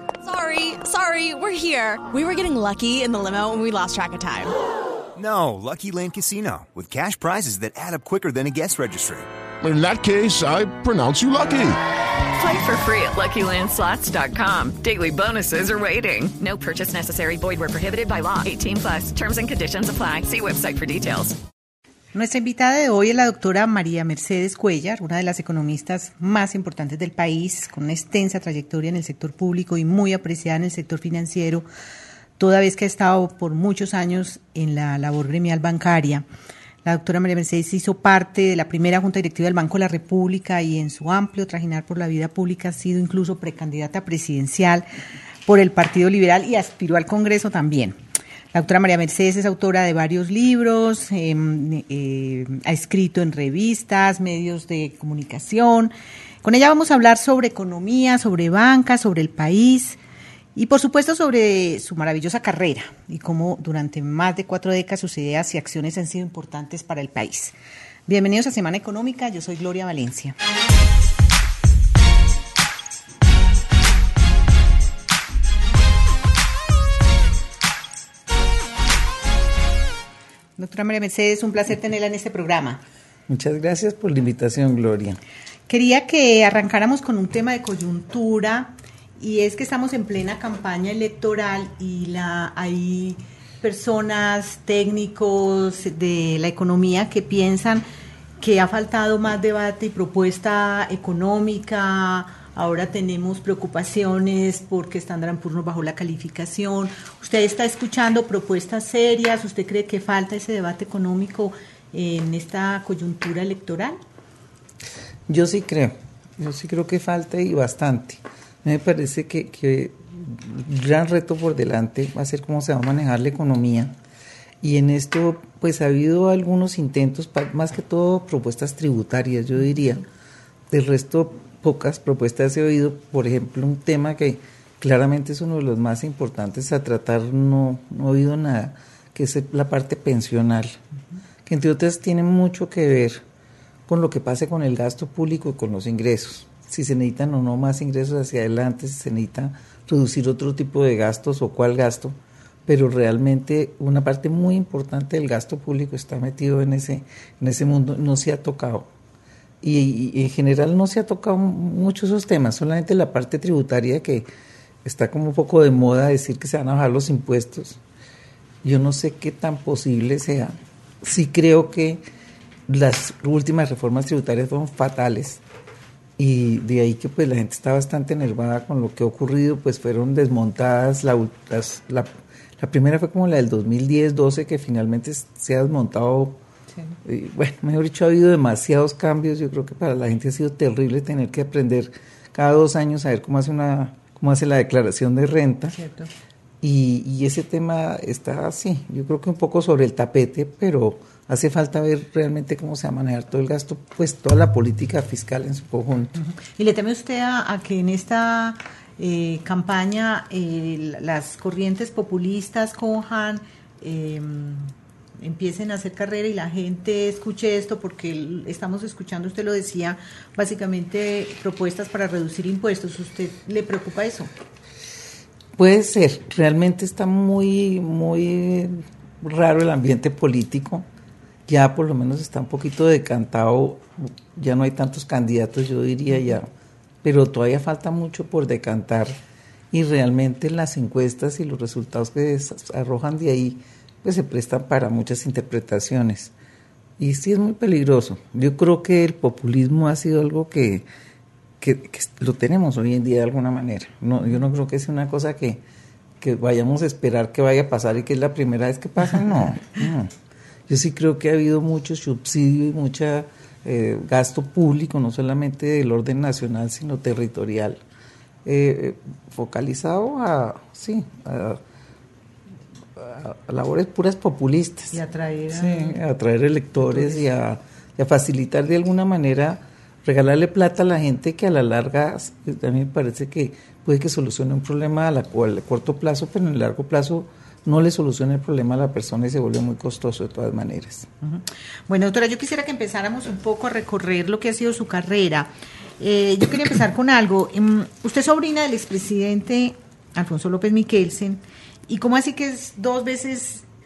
Sorry, sorry, we're here. We were getting lucky in the limo and we lost track of time. No, Lucky Land Casino, with cash prizes that add up quicker than a guest registry. In that case, I pronounce you lucky. Play for free at LuckyLandSlots.com. Daily bonuses are waiting. No purchase necessary. Void were prohibited by law. 18 plus. Terms and conditions apply. See website for details. Nuestra invitada de hoy es la doctora María Mercedes Cuellar, una de las economistas más importantes del país, con una extensa trayectoria en el sector público y muy apreciada en el sector financiero, toda vez que ha estado por muchos años en la labor gremial bancaria. La doctora María Mercedes hizo parte de la primera Junta Directiva del Banco de la República y en su amplio trajinar por la vida pública ha sido incluso precandidata presidencial por el Partido Liberal y aspiró al Congreso también. La doctora María Mercedes es autora de varios libros, eh, eh, ha escrito en revistas, medios de comunicación. Con ella vamos a hablar sobre economía, sobre banca, sobre el país y por supuesto sobre su maravillosa carrera y cómo durante más de cuatro décadas sus ideas y acciones han sido importantes para el país. Bienvenidos a Semana Económica, yo soy Gloria Valencia. Doctora María Mercedes, un placer tenerla en este programa. Muchas gracias por la invitación, Gloria. Quería que arrancáramos con un tema de coyuntura y es que estamos en plena campaña electoral y la hay personas, técnicos de la economía que piensan que ha faltado más debate y propuesta económica, ahora tenemos preocupaciones porque Standard Poor's bajó la calificación. ¿Usted está escuchando propuestas serias? ¿Usted cree que falta ese debate económico en esta coyuntura electoral? Yo sí creo, yo sí creo que falta y bastante. Me parece que, que gran reto por delante va a ser cómo se va a manejar la economía. Y en esto, pues ha habido algunos intentos, más que todo propuestas tributarias, yo diría. Del resto, pocas propuestas he oído. Por ejemplo, un tema que claramente es uno de los más importantes a tratar, no, no he oído nada, que es la parte pensional, que entre otras tiene mucho que ver con lo que pase con el gasto público y con los ingresos si se necesitan o no más ingresos hacia adelante, si se necesita reducir otro tipo de gastos o cuál gasto, pero realmente una parte muy importante del gasto público está metido en ese, en ese mundo, no se ha tocado. Y, y en general no se ha tocado mucho esos temas, solamente la parte tributaria que está como un poco de moda decir que se van a bajar los impuestos. Yo no sé qué tan posible sea. Sí creo que las últimas reformas tributarias fueron fatales y de ahí que pues la gente está bastante enervada con lo que ha ocurrido, pues fueron desmontadas, la, la, primera fue como la del 2010-12 que finalmente se ha desmontado, y, bueno, mejor dicho, ha habido demasiados cambios, yo creo que para la gente ha sido terrible tener que aprender cada dos años a ver cómo hace una cómo hace la declaración de renta. Y, y ese tema está así, yo creo que un poco sobre el tapete, pero hace falta ver realmente cómo se va a manejar todo el gasto, pues toda la política fiscal en su conjunto. ¿Y le teme usted a, que en esta eh, campaña eh, las corrientes populistas cojan, em, empiecen a hacer carrera y la gente escuche esto? Porque estamos escuchando, usted lo decía, básicamente propuestas para reducir impuestos. ¿Usted le preocupa eso? Puede ser, realmente está muy, muy raro el ambiente político ya por lo menos está un poquito decantado, ya no hay tantos candidatos, yo diría ya, pero todavía falta mucho por decantar y realmente las encuestas y los resultados que arrojan de ahí pues se prestan para muchas interpretaciones. Y sí es muy peligroso. Yo creo que el populismo ha sido algo que, que, lo tenemos hoy en día de alguna manera. No, yo no creo que sea una cosa que, que vayamos a esperar que vaya a pasar y que es la primera vez que pasa. No, no. Yo sí creo que ha habido mucho subsidio y mucho eh, gasto público, no solamente del orden nacional, sino territorial, eh, focalizado a, sí, a, labores puras populistas. Y atraer, sí, a atraer electores y a, facilitar de alguna manera, regalarle plata a la gente que a la larga, a me parece que puede que solucione un problema a, la, a corto plazo, pero en el largo plazo no le soluciona el problema a la persona y se vuelve muy costoso de todas maneras. Bueno, doctora, yo quisiera que empezáramos un poco a recorrer lo que ha sido su carrera. Eh, yo quería empezar con algo. Em, usted es sobrina del expresidente Alfonso López Miquelsen, y cómo así que es dos veces,